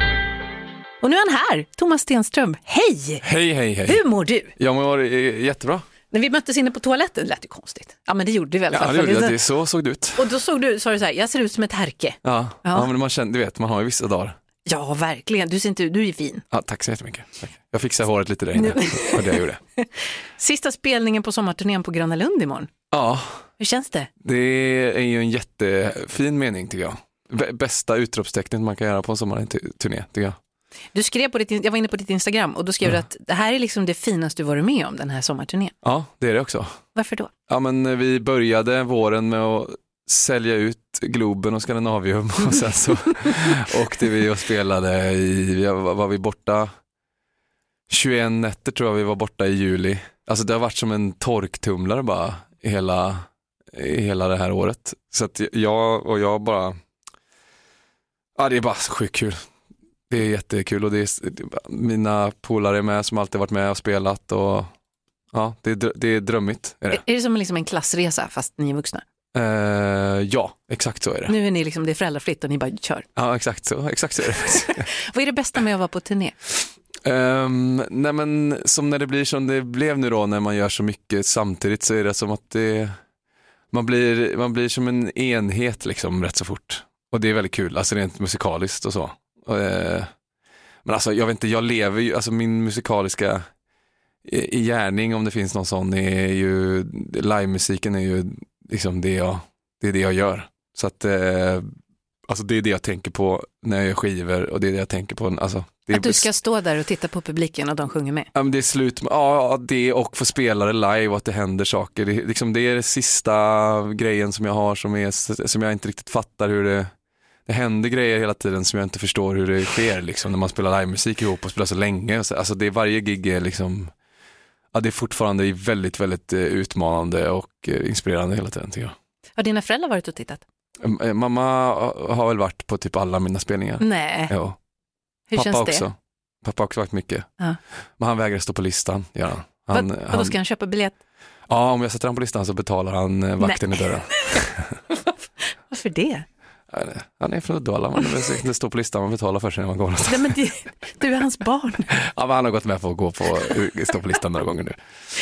Och nu är han här, Thomas Stenström. Hej! Hej, hej, hej. Hur mår du? Jag mår eh, jättebra. När vi möttes inne på toaletten, det lät ju konstigt. Ja, men det gjorde vi i alla Ja, fall. det För gjorde det- jag. Det, så såg det ut. Och då såg du, sa du så här, jag ser ut som ett härke. Ja, Ja. ja. men man känner, du vet, man har ju vissa dagar. Ja, verkligen. Du ser inte ut, du är fin. Ja, tack så jättemycket. Tack. Jag fixade håret lite där inne, för det jag gjorde. Sista spelningen på sommarturnén på Gröna Lund imorgon. Ja, Hur känns det? det är ju en jättefin mening tycker jag. B- bästa utropstecknet man kan göra på en sommarturné, tycker jag. Du skrev på ditt, jag var inne på ditt Instagram och då skrev du Mm. att det här är liksom det finaste du varit med om den här sommarturnén. Ja, det är det också. Varför då? Ja, men eh, vi började våren med att sälja ut Globen och Scandinavium och sen så åkte vi och spelade i, ja, var vi borta 21 nätter tror jag vi var borta i juli. Alltså det har varit som en torktumlare bara hela, hela det här året. Så att jag och jag bara, ja det är bara så sjukt kul. Det är jättekul och det är, mina polare är med som alltid varit med och spelat och ja, det är, dr- det är drömmigt. Är det. Är, är det som liksom en klassresa fast ni är vuxna? Eh, ja, exakt så är det. Nu är ni liksom, det är föräldrafritt och ni bara kör. Ja, exakt så, exakt så är det faktiskt. Vad är det bästa med att vara på turné? Ehm, nej men som när det blir som det blev nu då när man gör så mycket samtidigt så är det som att det, man, blir, man blir som en enhet liksom rätt så fort. Och det är väldigt kul, alltså rent musikaliskt och så. Och, eh, men alltså jag vet inte, jag lever ju, alltså min musikaliska eh, i, i gärning om det finns någon sån är ju, livemusiken är ju liksom det jag, det är det jag gör. Så att eh, Alltså det är det jag tänker på när jag gör skivor och det är det jag tänker på. Alltså, det är Att du ska stå där och titta på publiken och de sjunger med. Ja, men det är slut med, ja ja, det och få spela det live och att det händer saker. Det, liksom, det är det sista grejen som jag har som, är, som jag inte riktigt fattar hur det, det händer grejer hela tiden som jag inte förstår hur det sker liksom, när man spelar livemusik ihop och spelar så länge. Och så- Alltså det är varje gig är liksom, ja det är fortfarande väldigt, väldigt eh, utmanande och eh, inspirerande hela tiden tycker jag. Har dina föräldrar varit och tittat? Em- eh, Mamma har väl varit på typ alla mina spelningar. Nej, Ja. Mm. hur Pappa känns det? också. Pappa har också varit mycket. Ja. Men han vägrar stå på listan, gör han. han, Vad, vadå, han ska han köpa biljett? ja, om jag sätter honom på listan så betalar han eh, vakten i dörren. Varför det? Han är- Han är från Uddevalla, man det står på listan, man betalar för sig när man går någonstans. Nej, men det du är hans barn. Ja, men han har gått med på att gå på, stå på listan några gånger nu.